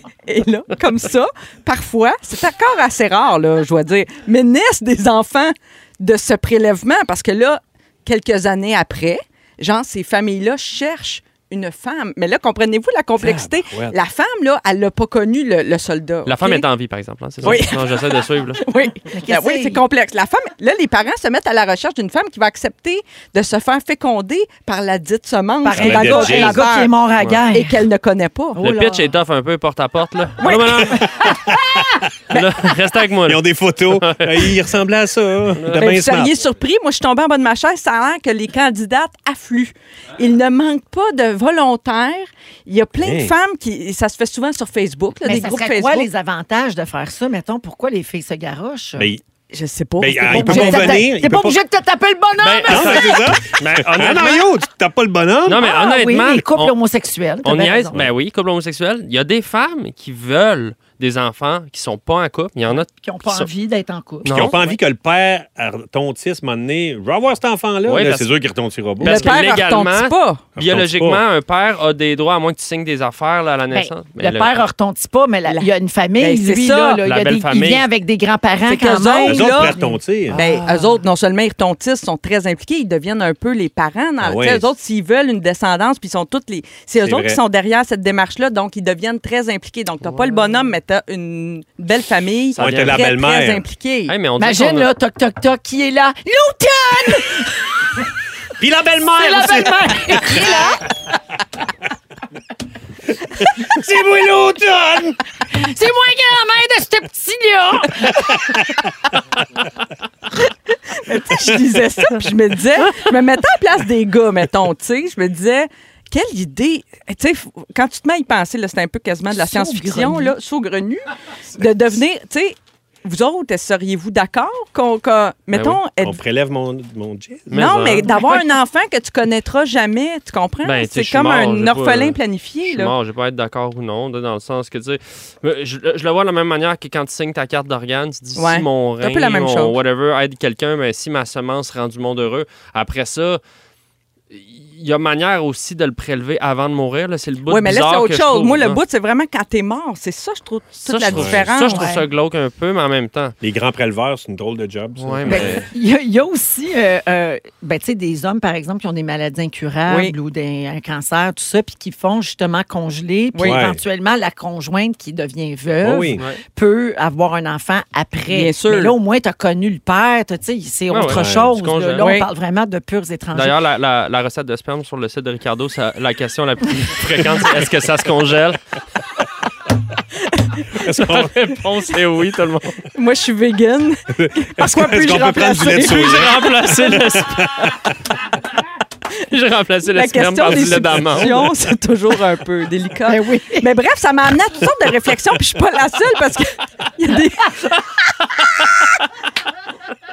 Et là, comme ça, parfois, c'est encore assez rare, là, je dois dire, mais naissent des enfants de ce prélèvement parce que là, quelques années après, genre, ces familles-là cherchent une femme. Mais là, comprenez-vous la complexité? Tabarouette. La femme, là, elle n'a pas connu le, le soldat. Ah, ben, La OK? femme est en vie, par exemple. hein, c'est ça? Oui. Non, j'essaie de suivre. là. Oui, qu'est-ce Ben oui, que- c'est complexe. La femme, là, les parents se mettent à la recherche d'une femme qui va accepter de se faire féconder par la dite semence. Par qui est un dans la le gars, DJs. un gars qui est mort à la guerre. et qu'elle ne connaît pas. Oh le là. pitch est tough un peu porte-à-porte. là. Non, non, non. Là, restez avec moi. Ils là. ont des photos. Euh, Il ressemblait à ça. hein. Ben, Demain, vous smart. seriez surpris, moi je suis tombée en bas de ma chaise, ça a l'air que les candidates affluent. Il ne manque pas de volontaires. Il y a plein Hey. de femmes qui, et ça se fait souvent sur Facebook, là, Mais des Ben, ça groupes serait Facebook. quoi les avantages de faire ça? Mettons, pourquoi les filles se garochent? Ben, Je sais pas. Ben, c'est ah, pas il peut obligé pas de- venir. il T'es peut pas pas- obligé de te taper le bonhomme! Ben, Ah, honnêtement- c'est ça? Ben, Ah honnêtement- non, yo, tu tapes pas le bonhomme? Non, mais Ah oui, honnêtement, les couples on- homosexuels. t'as On y bien est, raison. ben oui, couple homosexuel. Il y a des femmes qui veulent des enfants qui sont pas en couple. Il y en a Qui n'ont pas sont- envie d'être en couple. Puis Non. qui n'ont pas envie que le père tontisse un moment donné. Je vais avoir cet enfant-là. Ouais, Là, parce- c'est sûr qu'il retontira pas. parce Le que père ne légalement- retentit pas. Biologiquement, un père a des droits à moins que tu signes des affaires là, à la Ben, naissance. hein. Mais le père ne retentit pas, mais la- il y a une famille, Ben, c'est lui, ça. là, là, il, y a La des- belle il famille. vient avec des grands-parents C'est quand qu'eux même. autres, Les autres là- peuvent retentir. Ben, eux autres, non seulement ils retentisent, sont très impliqués, ils deviennent un peu les parents. Dans Ah le- ouais. tu sais, Eux autres, s'ils veulent une descendance, puis ils sont toutes les. C'est eux C'est autres vrai. qui sont derrière cette démarche-là, donc ils deviennent très impliqués. Donc, t'as pas le bonhomme, mais t'as une belle famille. Ça va être très, la belle-mère. Très impliquée. Hey, mais on dit Imagine, qu'on a- là, toc, toc, toc, qui est là? Newton! Puis la C'est belle-mère la aussi. belle-mère! Qui est là? C'est moi l'automne! C'est moi grand-mère de ce petit-là! je disais ça, puis je me disais, je me mettais en place des gars, mettons, tu sais, je me disais, quelle idée, tu sais, faut- quand tu te mets à y penser, là, c'est un peu quasiment de la science-fiction, Saugrenu. là, saugrenu, de devenir, tu sais, vous autres, seriez-vous d'accord qu'on, qu'on- mettons, êtes- Ben On prélève mon, mon jizz. Mais non, en- mais d'avoir un enfant que tu connaîtras jamais, tu comprends? Ben, tu sais, c'est je suis comme mort, j'ai un pas- orphelin Je planifié, suis là. mort, je vais pas être d'accord ou non, là, dans le sens que, tu sais, mais je, je le vois de la même manière que quand tu signes ta carte d'organe, tu dis Ouais. si mon C'est un rein, peu la même mon chose. whatever aide quelqu'un, mais si ma semence rend du monde heureux, après ça, il y a manière aussi de le prélever avant de mourir, là, c'est le bout Oui, mais là, c'est bizarre que autre je chose. trouve, Moi, le là. bout, c'est vraiment quand t'es mort. C'est ça, je trouve, toute Ça, la je trouve- différence. Ça, je trouve ça ouais. glauque un peu, mais en même temps. Les grands préleveurs, c'est une drôle de job. ça. Ouais, Ben, mais... Il y, a- il y a aussi euh, euh, ben, tu sais, des hommes, par exemple, qui ont des maladies incurables Oui. ou des, un cancer, tout ça, puis qui font justement congeler. Puis Oui. éventuellement, la conjointe qui devient Ah veuve oui. Ouais. peut avoir un enfant après. Bien sûr. Mais là, au moins, tu as connu le père, t'as- tu sais, c'est Ouais, autre ouais, chose. du là. congé. Là, on Oui. parle vraiment de purs étrangers. D'ailleurs, la, la- la recette de sperme sur le site de Ricardo, ça- la question la plus fréquente, c'est est-ce que ça se congèle? Est-ce qu'on La réponse est oui, tout le monde. Moi, je suis vegan. Parce que est-ce qu'on peut prendre du lait de Puis soja? j'ai remplacé le sperme. j'ai remplacé le La sperme question par des du lait d'amande. substitutions, c'est toujours un peu délicat. Ben oui. Mais bref, ça m'a amené à toutes sortes de réflexions, puis je suis pas la seule parce que il y a des...